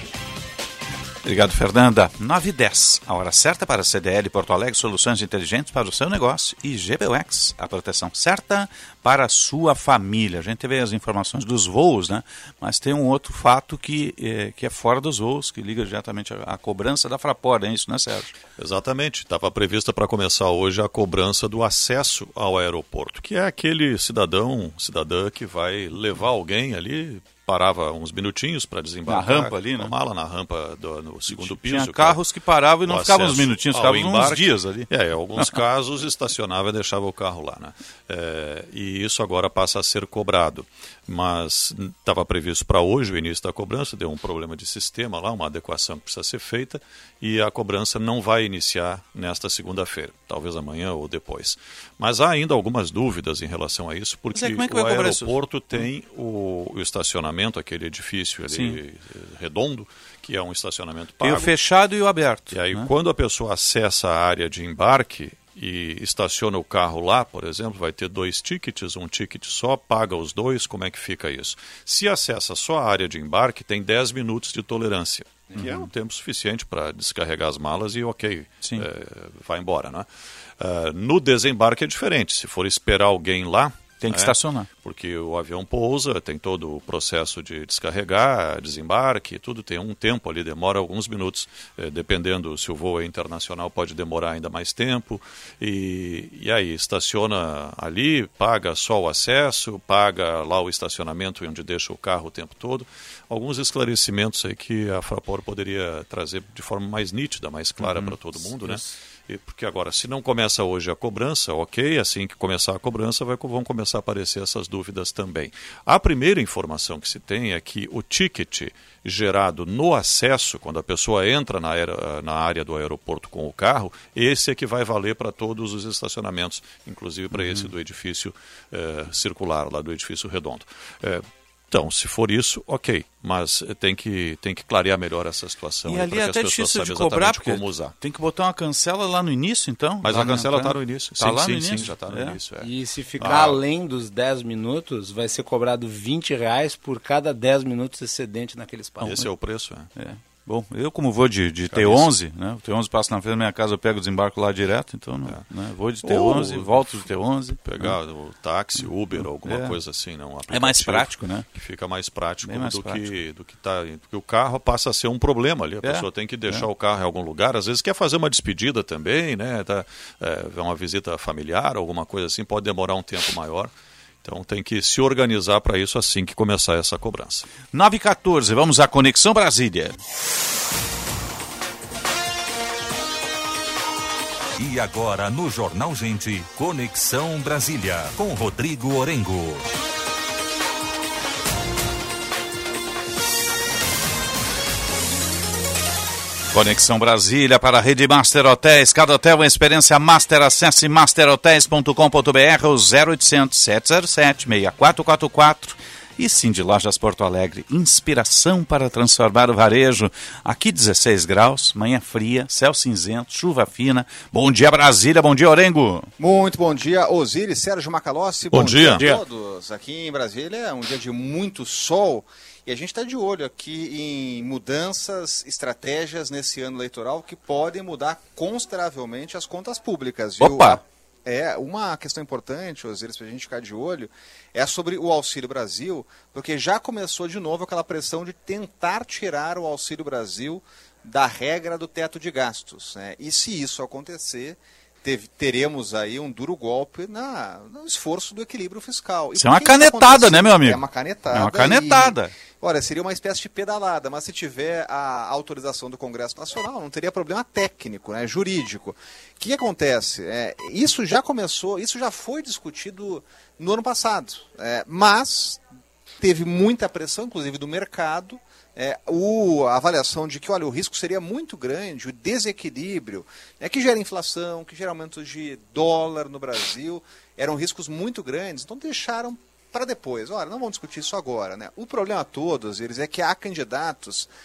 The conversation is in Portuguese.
Obrigado, Fernanda. 9 e 10, a hora certa para a CDL Porto Alegre, soluções inteligentes para o seu negócio. E GBUX, a proteção certa para a sua família. A gente teve as informações dos voos, né? Mas tem um outro fato que, é, que é fora dos voos, que liga diretamente à, à cobrança da Fraport, é isso, né, Sérgio? Exatamente. Estava prevista para começar hoje a cobrança do acesso ao aeroporto, que é aquele cidadão, cidadã que vai levar alguém ali parava uns minutinhos para desembarcar. Na rampa ali, né? Mala na rampa do, no segundo piso. Tinha carros que paravam e não ficavam uns minutinhos, ficavam uns dias ali. É, em alguns casos estacionava e deixava o carro lá. Né? É, e isso agora passa a ser cobrado. Mas estava previsto para hoje o início da cobrança, deu um problema de sistema lá, uma adequação que precisa ser feita, e a cobrança não vai iniciar nesta segunda-feira, talvez amanhã ou depois. Mas há ainda algumas dúvidas em relação a isso, porque é, como é o aeroporto tem o, o estacionamento, aquele edifício ali Sim. eh, redondo, que é um estacionamento Tem pago. o fechado e o aberto. E aí, né? quando a pessoa acessa a área de embarque e estaciona o carro lá, por exemplo, vai ter dois tickets, um ticket só, paga os dois, como é que fica isso? Se acessa só a área de embarque, tem 10 minutos de tolerância, que é um tempo suficiente para descarregar as malas e, ok, eh, vai embora. Né? Ah, no desembarque é diferente. Se for esperar alguém lá, Tem que né? estacionar. Porque o avião pousa, tem todo o processo de descarregar, desembarque, tudo tem um tempo ali, demora alguns minutos, eh, dependendo se o voo é internacional, pode demorar ainda mais tempo. E, e aí, estaciona ali, paga só o acesso, paga lá o estacionamento onde deixa o carro o tempo todo. Alguns esclarecimentos aí que a Fraport poderia trazer de forma mais nítida, mais clara Uhum. para todo mundo, né? Porque agora, se não começa hoje a cobrança, ok, assim que começar a cobrança vai, vão começar a aparecer essas dúvidas também. A primeira informação que se tem é que o ticket gerado no acesso, quando a pessoa entra na, aer- na área do aeroporto com o carro, esse é que vai valer para todos os estacionamentos, inclusive para esse do edifício eh, circular, lá do edifício redondo. Eh, então, se for isso, ok, mas tem que, tem que clarear melhor essa situação E ali para é que até as pessoas difícil de saibam cobrar, porque como usar. tem que botar uma cancela lá no início, então. Mas a cancela está no início. Tá sim, lá sim, no sim, início. já está no É. início. é. E se ficar Ah. além dos 10 minutos, vai ser cobrado 20 reais por cada 10 minutos excedente naquele espaço. Esse é o preço, é. É. Bom, eu como vou de, de Cabeça. T11, né? O T11 passa na frente da minha casa, eu pego o desembarco lá direto, então não, né? vou de T11, Ou- volto de T11. Pegar o táxi, Uber, alguma É. coisa assim, não. um É mais prático, né? Que fica mais prático mais do prático. que do que tá, porque o carro passa a ser um problema ali. A É, pessoa tem que deixar é. o carro em algum lugar. Às vezes quer fazer uma despedida também, né? Tá, é, uma visita familiar, alguma coisa assim, pode demorar um tempo maior. Então tem que se organizar para isso assim que começar essa cobrança. 9 e 14, vamos à Conexão Brasília. E agora no Jornal Gente, Conexão Brasília, com Rodrigo Orengo. Conexão Brasília para a Rede Master Hotéis. Cada hotel é uma experiência master. Acesse masterhotels.com.br ou 0800 707 6444. E sim, de Lojas Porto Alegre, inspiração para transformar o varejo. Aqui 16 graus, manhã fria, céu cinzento, chuva fina. Bom dia Brasília, bom dia Orengo. Muito bom dia, Osiris, Sérgio Macalossi. Bom dia. a todos. Aqui em Brasília é um dia de muito sol e a gente está de olho aqui em mudanças, estratégias nesse ano eleitoral que podem mudar consideravelmente as contas públicas. Viu? Opa! É, uma questão importante, Osiris, para a gente ficar de olho, é sobre o Auxílio Brasil, porque já começou de novo aquela pressão de tentar tirar o Auxílio Brasil da regra do teto de gastos. Né? E se isso acontecer, teve- teremos aí um duro golpe na, no esforço do equilíbrio fiscal. E Isso é uma isso canetada, né, meu amigo? É uma canetada. É uma canetada. e- Olha, seria uma espécie de pedalada, mas se tiver a autorização do Congresso Nacional, não teria problema técnico, né, jurídico. O que, que acontece? É, isso já começou, isso já foi discutido no ano passado, é, mas teve muita pressão, inclusive do mercado, é, o, a avaliação de que olha, o risco seria muito grande, o desequilíbrio, é, que gera inflação, que gera aumento de dólar no Brasil, eram riscos muito grandes, então deixaram para depois. Olha, não vamos discutir isso agora. Né? O problema todos eles é que há candidatos